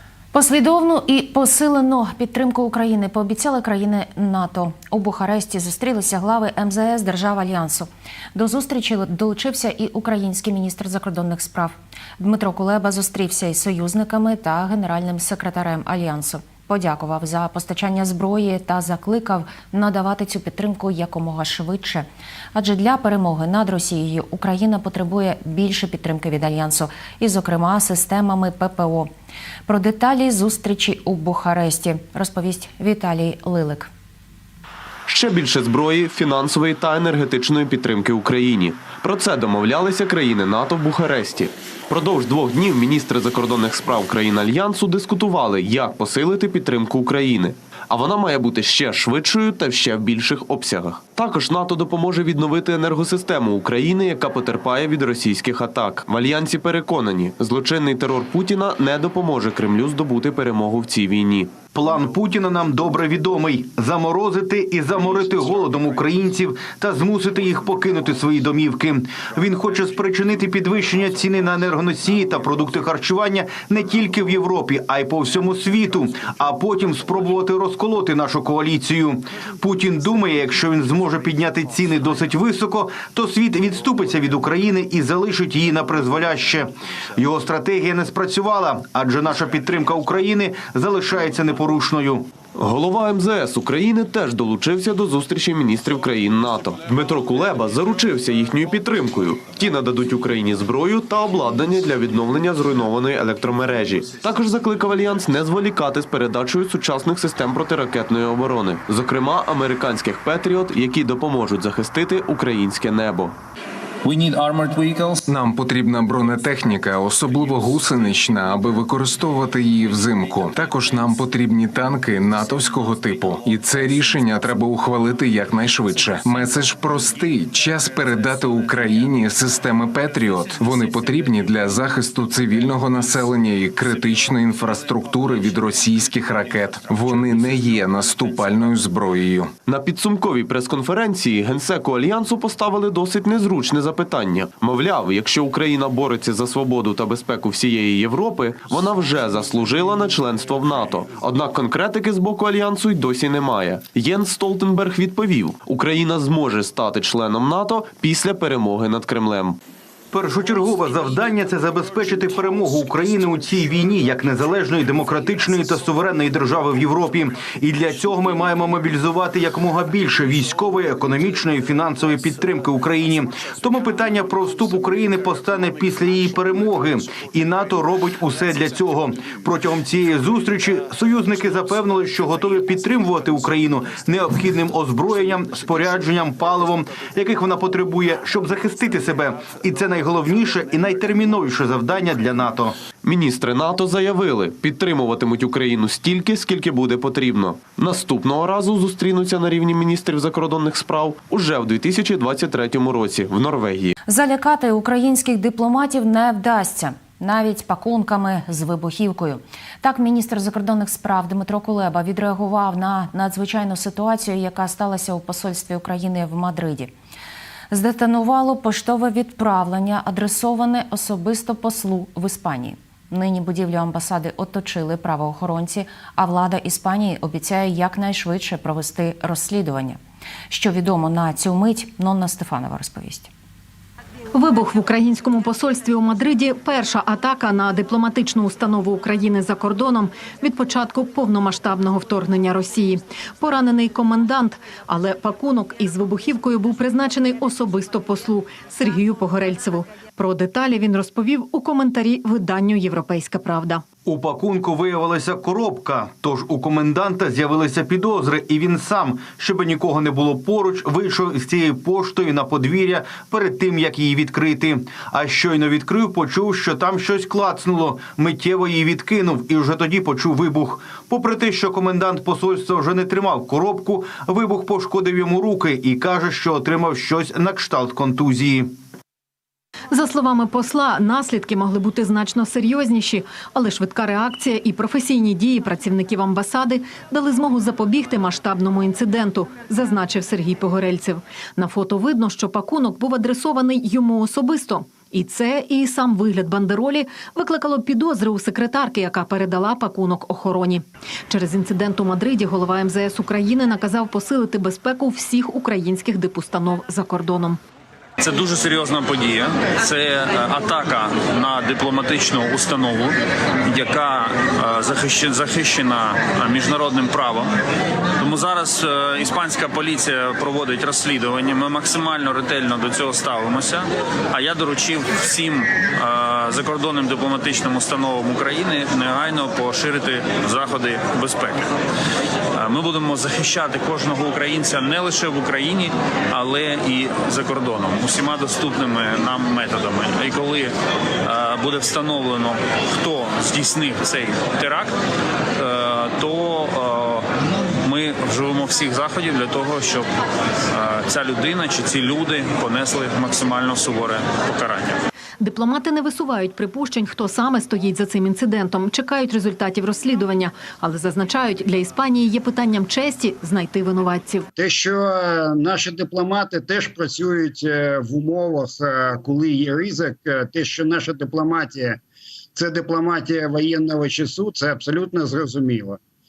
Послідовну і посилену підтримку України пообіцяли країни НАТО. У Бухаресті зустрілися глави МЗС держав альянсу. До зустрічі долучився і український міністр закордонних справ. Дмитро Кулеба зустрівся із союзниками та генеральним секретарем альянсу. Подякував за постачання зброї та закликав надавати цю підтримку якомога швидше. Адже для перемоги над Росією Україна потребує більше підтримки від альянсу, і, зокрема, системами ППО. Про деталі зустрічі у Бухаресті розповість Віталій Лилик. Ще більше зброї, фінансової та енергетичної підтримки Україні. Про це домовлялися країни НАТО в Бухаресті. Продовж двох днів міністри закордонних справ країн альянсу дискутували, як посилити підтримку України. А вона має бути ще швидшою та ще в більших обсягах. Також НАТО допоможе відновити енергосистему України, яка потерпає від російських атак. В альянсі переконані, злочинний терор Путіна не допоможе Кремлю здобути перемогу в цій війні. План Путіна нам добре відомий: заморозити і заморити голодом українців та змусити їх покинути свої домівки. Він хоче спричинити підвищення ціни на енергоносії та продукти харчування не тільки в Європі, а й по всьому світу. А потім спробувати розколоти нашу коаліцію. Путін думає, якщо він зможе підняти ціни досить високо, то світ відступиться від України і залишить її на призволяще. Його стратегія не спрацювала, адже наша підтримка України залишається непорушною. Голова МЗС України теж долучився до зустрічі міністрів країн НАТО. Дмитро Кулеба заручився їхньою підтримкою. Ті нададуть Україні зброю та обладнання для відновлення зруйнованої електромережі. Також закликав альянс не зволікати з передачею сучасних систем протиракетної оборони, зокрема американських Петріот, які допоможуть захистити українське небо. We need. Нам потрібна бронетехніка, особливо гусенична, аби використовувати її взимку. Також нам потрібні танки натовського типу, і це рішення треба ухвалити якнайшвидше. Меседж простий: час передати Україні системи Петріот. Вони потрібні для захисту цивільного населення і критичної інфраструктури від російських ракет. Вони не є наступальною зброєю. На підсумковій прес-конференції генсеку альянсу поставили досить незручне запитання. Мовляв, якщо Україна бореться за свободу та безпеку всієї Європи, вона вже заслужила на членство в НАТО. Однак конкретики з боку альянсу й досі немає. Єнс Столтенберг відповів: Україна зможе стати членом НАТО після перемоги над Кремлем. Першочергове завдання це забезпечити перемогу України у цій війні як незалежної, демократичної та суверенної держави в Європі. І для цього ми маємо мобілізувати якомога більше військової, економічної, фінансової підтримки Україні. Тому питання про вступ України постане після її перемоги, і НАТО робить усе для цього. Протягом цієї зустрічі союзники запевнили, що готові підтримувати Україну необхідним озброєнням, спорядженням, паливом, яких вона потребує, щоб захистити себе. І це найголовніше і найтерміновіше завдання для НАТО. Міністри НАТО заявили, підтримуватимуть Україну стільки, скільки буде потрібно. Наступного разу зустрінуться на рівні міністрів закордонних справ уже в 2023 році в Норвегії. Залякати українських дипломатів не вдасться. Навіть пакунками з вибухівкою. Так, міністр закордонних справ Дмитро Кулеба відреагував на надзвичайну ситуацію, яка сталася у посольстві України в Мадриді. Здетонувало поштове відправлення, адресоване особисто послу в Іспанії. Нині будівлю амбасади оточили правоохоронці, а влада Іспанії обіцяє якнайшвидше провести розслідування. Що відомо на цю мить, Нонна Стефанова розповість. Вибух в українському посольстві у Мадриді перша атака на дипломатичну установу України за кордоном від початку повномасштабного вторгнення Росії. Поранений комендант, але пакунок із вибухівкою був призначений особисто послу Сергію Погорельцеву. Про деталі він розповів у коментарі виданню Європейська Правда. У пакунку виявилася коробка, тож у коменданта з'явилися підозри, і він сам, щоб нікого не було поруч, вийшов із цією поштою на подвір'я перед тим, як її відкрити. А щойно відкрив, почув, що там щось клацнуло. Миттєво її відкинув і вже тоді почув вибух. Попри те, що комендант посольства вже не тримав коробку, вибух пошкодив йому руки і каже, що отримав щось на кшталт контузії. За словами посла, наслідки могли бути значно серйозніші, але швидка реакція і професійні дії працівників амбасади дали змогу запобігти масштабному інциденту, зазначив Сергій Погорельцев. На фото видно, що пакунок був адресований йому особисто. І це, і сам вигляд бандеролі викликало підозри у секретарки, яка передала пакунок охороні. Через інцидент у Мадриді голова МЗС України наказав посилити безпеку всіх українських дипустанов за кордоном. Це дуже серйозна подія. Це е, атака на дипломатичну установу, яка е, захищена, е, міжнародним правом. Тому зараз іспанська поліція проводить розслідування. Ми максимально ретельно до цього ставимося. А я доручив всім закордонним дипломатичним установам України негайно поширити заходи безпеки. Ми будемо захищати кожного українця не лише в Україні, але і за кордоном усіма доступними нам методами. І коли е, буде встановлено, хто здійснив цей теракт, е, то е, ми вживемо всіх заходів для того, щоб ця людина чи ці люди понесли максимально суворе покарання. Дипломати не висувають припущень, хто саме стоїть за цим інцидентом. Чекають результатів розслідування, але зазначають, для Іспанії є питанням честі знайти винуватців. Те, що е, наші дипломати теж працюють е, в умовах, е, коли є ризик, те, що наша дипломатія це дипломатія воєнного часу, це абсолютно зрозуміло.